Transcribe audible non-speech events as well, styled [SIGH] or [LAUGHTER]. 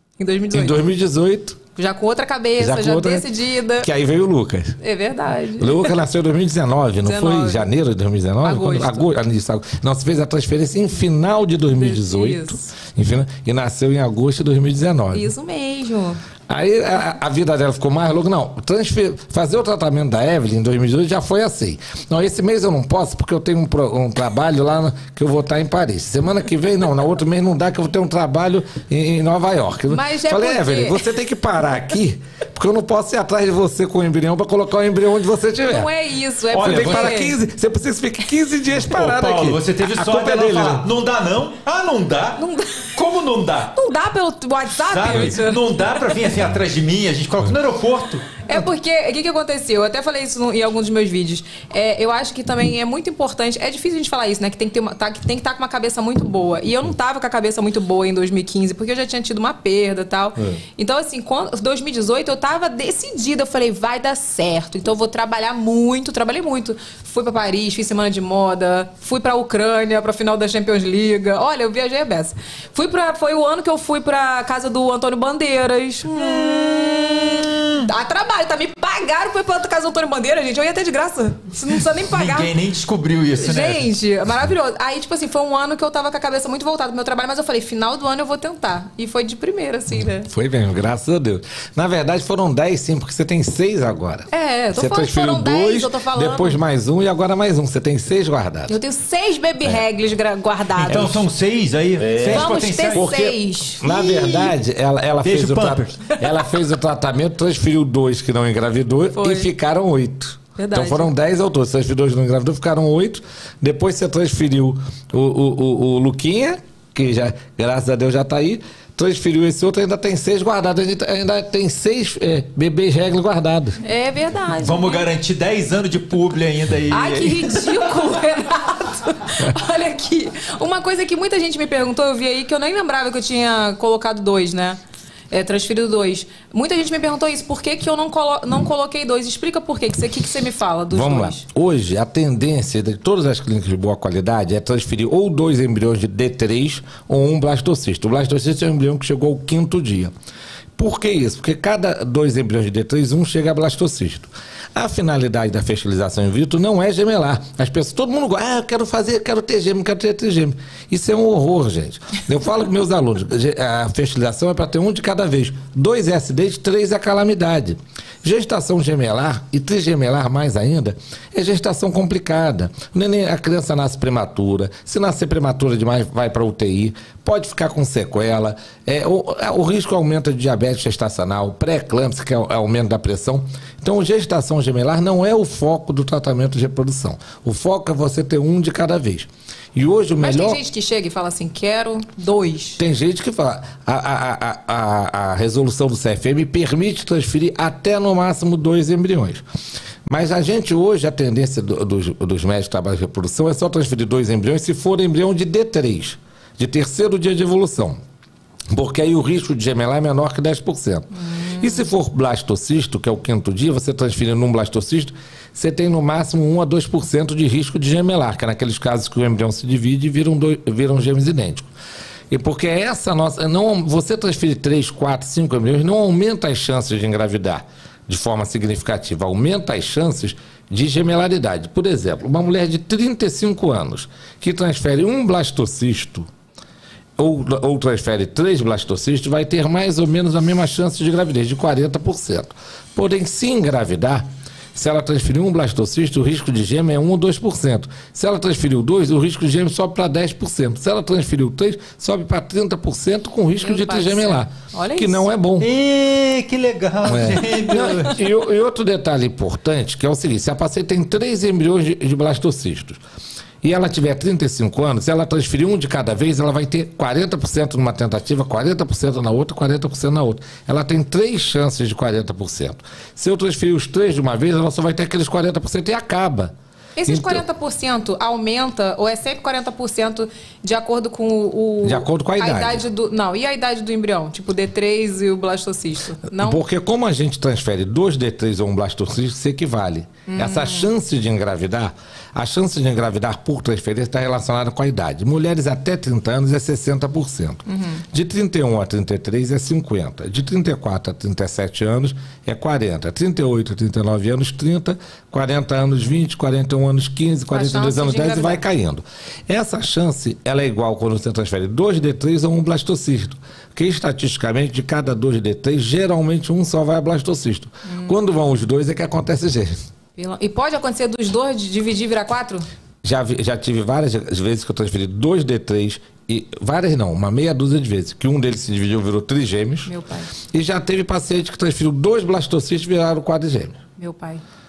Em 2018. Em 2018 já com outra cabeça, já, já outra... decidida. Que aí veio o Lucas. É verdade. O Lucas nasceu em 2019, não 19. foi janeiro de 2019? Agosto. Quando... Agosto. Não, você fez a transferência em final de 2018. Isso. Em final... E nasceu em agosto de 2019. Isso mesmo. Aí a, a, vida dela ficou mais louca. Não, transfer, fazer o tratamento da Evelyn em 2018 já foi assim. Não, esse mês eu não posso porque eu tenho um, um trabalho lá no, que eu vou estar em Paris. Semana que vem, não, na outro mês não dá que eu vou ter um trabalho em, em Nova York. Mas é Falei, porque... Evelyn, você tem que parar aqui porque eu não posso ir atrás de você com o embrião para colocar o embrião onde você estiver. Não é isso, é Olha, porque... Você tem que parar 15, você precisa ficar 15 dias parado Ô, Paulo, aqui. você teve a, sorte a é dele, falar, né? não dá não? Ah, não dá? Não dá. Como não dá? Não dá pelo WhatsApp? Sabe? Não dá pra vir assim atrás de mim, a gente coloca no aeroporto. É porque, o que, que aconteceu? Eu até falei isso no- em alguns dos meus vídeos. É, eu acho que também é muito importante. É difícil a gente falar isso, né? Que tem que, ter uma, tá, que tem que estar com uma cabeça muito boa. E eu não tava com a cabeça muito boa em 2015, porque eu já tinha tido uma perda e tal. Então, assim, quando, 2018 eu tava decidida. Eu falei, vai dar certo. Então eu vou trabalhar muito. Trabalhei muito. Fui pra Paris, fiz semana de moda. Fui pra Ucrânia, pra final da Champions League. Olha, eu viajei a beça. Fui pra, foi o ano que eu fui pra casa do Antônio Bandeiras. Hum, dá trabalho, tá? Me pagaram pra ir pra casa do Antônio Bandeiras, gente. Eu ia ter de graça. Você não precisa nem pagar. Ninguém nem descobriu isso, né? Gente, maravilhoso. Aí, tipo assim, foi um ano que eu tava com a cabeça muito voltada pro meu trabalho, mas eu falei, final do ano eu vou tentar. E foi de primeira, assim, né? Foi mesmo, graças a Deus. Na verdade, foram 10 sim, porque você tem 6 agora. É, eu tô você falando foram 10, dois, eu tô falando. depois mais um e agora mais um. Você tem 6 guardados. Eu tenho seis baby regles gra- guardados. Então são seis aí? Seis Vamos potenciais? ter Porque, seis. na verdade, ela, ela, fez o ela fez o tratamento, transferiu dois que não engravidou Foi. e ficaram oito. Verdade. Então foram 10 ao todo. Você transferiu dois que não engravidou, ficaram oito. Depois você transferiu o, o, o, o Luquinha, que já, graças a Deus, já tá aí. Transferiu esse outro, ainda tem seis guardados. Ainda, ainda tem seis é, bebês regras guardados. É verdade. Vamos garantir 10 anos de publi ainda aí. Ai, que ridículo, [LAUGHS] Renato. Olha aqui. Uma coisa que muita gente me perguntou, eu vi aí que eu nem lembrava que eu tinha colocado dois, né? É, transferido dois. Muita gente me perguntou isso. Por que, que eu não, colo não coloquei dois? Explica por quê. O que, você- que, que você me fala dos Vamos dois? lá. Hoje, a tendência de todas as clínicas de boa qualidade é transferir ou dois embriões de D3 ou um blastocisto. O blastocisto é um embrião que chegou ao quinto dia. Por que isso? Porque cada dois embriões de D3, um chega a blastocisto. A finalidade da fertilização in vitro não é gemelar. As pessoas, todo mundo gosta, ah, eu quero fazer, quero ter gêmeo, quero ter trigêmeo. Isso é um horror, gente. Eu falo com meus alunos, a fertilização é para ter um de cada vez. Dois acidente, três é calamidade. Gestação gemelar e trigemelar mais ainda é gestação complicada. O neném, a criança nasce prematura. Se nascer prematura demais, vai para UTI. Pode ficar com sequela. É, o, o risco aumenta de diabetes gestacional, pré-eclâmpsia, que é o é o aumento da pressão. Então, gestação gemelar não é o foco do tratamento de reprodução. O foco é você ter um de cada vez. E hoje o Mas melhor. tem gente que chega e fala assim, quero dois. Tem gente que fala, a, a, a, a, a resolução do CFM permite transferir até no máximo dois embriões. Mas a gente hoje, a tendência do- dos, dos médicos de trabalho de reprodução é só transferir dois embriões se for embrião de D3, de terceiro dia de evolução. Porque aí o risco de gemelar é menor que 10%. E se for blastocisto, que é o quinto dia, você transferindo um blastocisto, você tem no máximo 1 a 2% de risco de gemelar, que é naqueles casos que o embrião se divide e viram, dois, viram gêmeos idênticos. E porque essa nossa. Não, você transferir 3, 4, 5 embriões não aumenta as chances de engravidar de forma significativa, aumenta as chances de gemelaridade. Por exemplo, uma mulher de 35 anos que transfere um blastocisto ou, ou transfere três blastocistos, vai ter mais ou menos a mesma chance de gravidez, de 40%. Porém, se engravidar, se ela transferir um blastocisto, o risco de gêmeo é 1 ou 2%. Se ela transferiu dois, o risco de gêmeo sobe para 10%. Se ela transferiu três, sobe para 30% com risco Meu de trigemelar. Olha que isso. não é bom. Ê, que legal, É. Não, e, e outro detalhe importante, que é o seguinte: se a paciente tem três embriões de, de blastocistos e ela tiver 35 anos, se ela transferir um de cada vez, ela vai ter 40% numa tentativa, 40% na outra, 40% na outra. Ela tem três chances de 40%. Se eu transferir os três de uma vez, ela só vai ter aqueles 40% e acaba. Esses Então- 40% aumenta ou é sempre 40% de acordo com o... De acordo com a idade. do, não, e a idade do embrião? Tipo D3 e o blastocisto? Não? Porque como a gente transfere dois D3 ou um blastocisto, se equivale. Essa chance de engravidar, a chance de engravidar por transferência está relacionada com a idade. Mulheres até 30 anos é 60%. De 31 a 33 é 50%. De 34 a 37 anos é 40%. 38 a 39 anos, 30%. 40 anos, 20%. 41 41 anos 15, 42 chance anos de 10 e vai caindo. Essa chance, ela é igual quando você transfere 2 D3 a um blastocisto. Que estatisticamente, de cada 2 D3, geralmente um só vai a blastocisto. Hum. Quando vão os dois, é que acontece. Pela- E pode acontecer dos dois de dividir e virar quatro? Já, vi- já tive várias vezes que eu transferi dois D3 e várias não, uma meia dúzia de vezes, que um deles se dividiu virou trigêmeos. Meu pai. E já teve paciente que transferiu dois blastocistos e viraram quadrigêmeos. Meu pai.